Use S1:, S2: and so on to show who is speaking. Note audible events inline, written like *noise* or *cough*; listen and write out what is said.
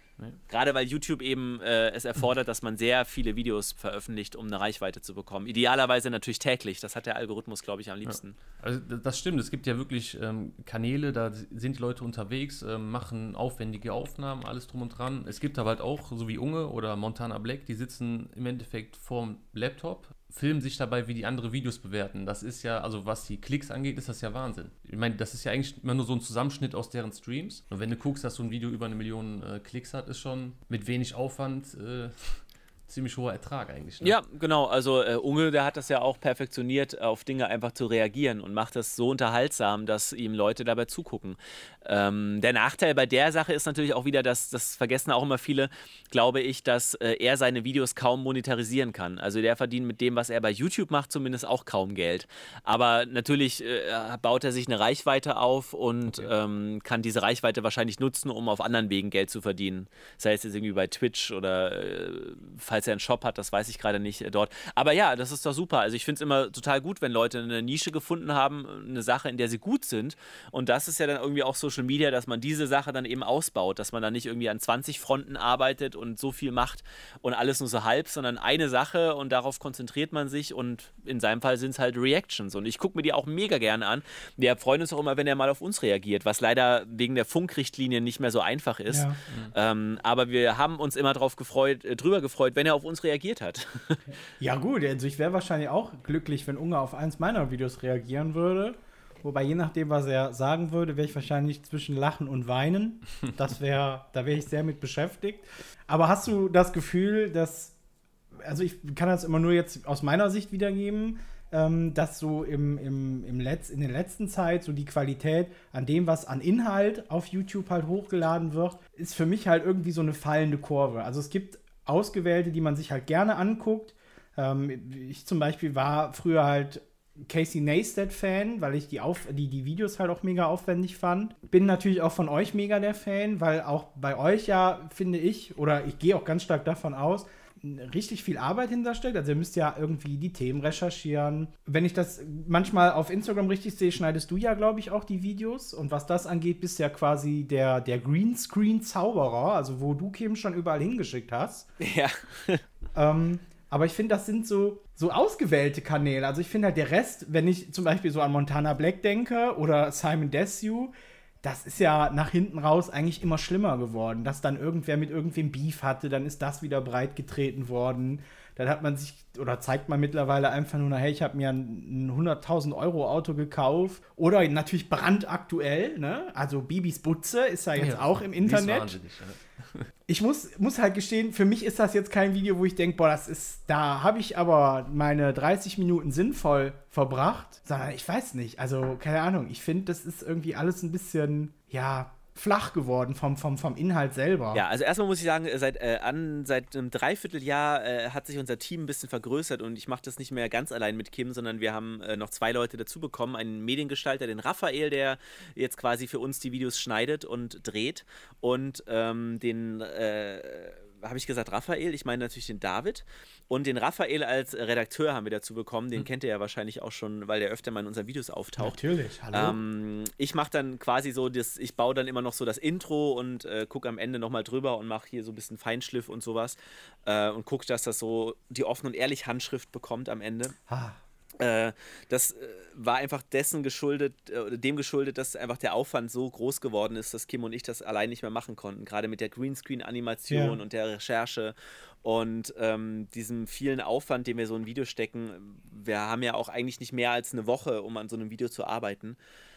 S1: Nee. Gerade weil YouTube eben äh, es erfordert, dass man sehr viele Videos veröffentlicht, um eine Reichweite zu bekommen. Idealerweise natürlich täglich. Das hat der Algorithmus, glaube ich, am liebsten.
S2: Ja. Also das stimmt. Es gibt ja wirklich ähm, Kanäle, da sind die Leute unterwegs, äh, machen aufwendige Aufnahmen, alles drum und dran. Es gibt aber halt auch, so wie Unge oder Montana Black, die sitzen im Endeffekt vorm Laptop, filmen sich dabei, wie die andere Videos bewerten. Das ist ja, also was die Klicks angeht, ist das ja Wahnsinn. Ich meine, das ist ja eigentlich immer nur so ein Zusammenschnitt aus deren Streams. Und wenn du guckst, dass so ein Video über eine Million äh, Klicks hat, ist schon mit wenig Aufwand äh, ziemlich hoher Ertrag eigentlich.
S1: Ne? Ja, genau. Also äh, Unge, der hat das ja auch perfektioniert, auf Dinge einfach zu reagieren und macht das so unterhaltsam, dass ihm Leute dabei zugucken. Ähm, der Nachteil bei der Sache ist natürlich auch wieder, dass das vergessen auch immer viele, glaube ich, dass äh, er seine Videos kaum monetarisieren kann. Also der verdient mit dem, was er bei YouTube macht, zumindest auch kaum Geld. Aber natürlich äh, baut er sich eine Reichweite auf und okay. ähm, kann diese Reichweite wahrscheinlich nutzen, um auf anderen Wegen Geld zu verdienen. Sei es jetzt irgendwie bei Twitch oder äh, falls er einen Shop hat, das weiß ich gerade nicht äh, dort. Aber ja, das ist doch super. Also ich finde es immer total gut, wenn Leute eine Nische gefunden haben, eine Sache, in der sie gut sind. Und das ist ja dann irgendwie auch Social Media, dass man diese Sache dann eben ausbaut, dass man dann nicht irgendwie an 20 Fronten arbeitet und so viel macht und alles nur so halb, sondern eine Sache und darauf konzentriert man sich und in seinem Fall sind es halt Reactions. Und ich gucke mir die auch mega gerne an. Wir freuen uns auch immer, wenn er mal auf uns reagiert, was leider wegen der Funkrichtlinie nicht mehr so einfach ist. Ja. Ähm, aber wir haben uns immer drauf gefreut, äh, drüber gefreut, wenn er auf uns reagiert hat. *laughs*
S3: ja, gut, also ich wäre wahrscheinlich auch glücklich, wenn Ungar auf eins meiner Videos reagieren würde. Wobei, je nachdem, was er sagen würde, wäre ich wahrscheinlich zwischen Lachen und Weinen. *laughs* Das wäre, da wäre ich sehr mit beschäftigt. Aber hast du das Gefühl, dass, also ich kann das immer nur jetzt aus meiner Sicht wiedergeben, ähm, dass so im, im, im Letz-, in der letzten Zeit so die Qualität an dem, was an Inhalt auf YouTube halt hochgeladen wird, ist für mich halt irgendwie so eine fallende Kurve. Also es gibt ausgewählte, die man sich halt gerne anguckt. Ähm, ich zum Beispiel war früher halt Casey Neistat-Fan, weil ich die, auf, die, die Videos halt auch mega aufwendig fand. Bin natürlich auch von euch mega der Fan, weil auch bei euch ja, finde ich, oder ich gehe auch ganz stark davon aus, richtig viel Arbeit hintersteckt. Also ihr müsst ja irgendwie die Themen recherchieren. Wenn ich das manchmal auf Instagram richtig sehe, schneidest du ja, glaube ich, auch die Videos. Und was das angeht, bist ja quasi der, der Greenscreen-Zauberer, also wo du Kim schon überall hingeschickt hast. *laughs*
S1: Ja.
S3: ähm, aber ich finde, das sind so, so ausgewählte Kanäle. Also ich finde halt der Rest, wenn ich zum Beispiel so an Montana Black denke oder Simon Desue, das ist ja nach hinten raus eigentlich immer schlimmer geworden, dass dann irgendwer mit irgendwem Beef hatte, dann ist das wieder breit getreten worden. Dann hat man sich oder zeigt man mittlerweile einfach nur, hey, ich habe mir ein, ein 100.000 Euro Auto gekauft. Oder natürlich brandaktuell, ne? Also Bibis Butze ist ja jetzt ja, auch im Internet. Ja. *laughs* Ich muss, muss halt gestehen, für mich ist das jetzt kein Video, wo ich denke, boah, das ist, da habe ich aber meine 30 Minuten sinnvoll verbracht, sondern ich weiß nicht, also keine Ahnung, ich finde, das ist irgendwie alles ein bisschen, ja, flach geworden vom, vom, vom Inhalt selber.
S1: Ja, also erstmal muss ich sagen, seit, äh, an, seit einem Dreivierteljahr äh, hat sich unser Team ein bisschen vergrößert und ich mache das nicht mehr ganz allein mit Kim, sondern wir haben äh, noch zwei Leute dazu bekommen. Einen Mediengestalter, den Raphael, der jetzt quasi für uns die Videos schneidet und dreht und ähm, den äh, habe ich gesagt Raphael? Ich meine natürlich den David. Und den Raphael als Redakteur haben wir dazu bekommen. Den hm. kennt ihr ja wahrscheinlich auch schon, weil der öfter mal in unseren Videos auftaucht.
S3: Natürlich,
S1: hallo. Ähm, ich mache dann quasi so, das, ich baue dann immer noch so das Intro und äh, gucke am Ende nochmal drüber und mache hier so ein bisschen Feinschliff und sowas. Äh, und gucke, dass das so die offen und ehrlich Handschrift bekommt am Ende. Ah. Äh, das äh, war einfach dessen geschuldet, äh, dem geschuldet, dass einfach der Aufwand so groß geworden ist, dass Kim und ich das allein nicht mehr machen konnten. Gerade mit der Greenscreen-Animation ja. und der Recherche und ähm, diesem vielen Aufwand, den wir so in ein Video stecken. Wir haben ja auch eigentlich nicht mehr als eine Woche, um an so einem Video zu arbeiten.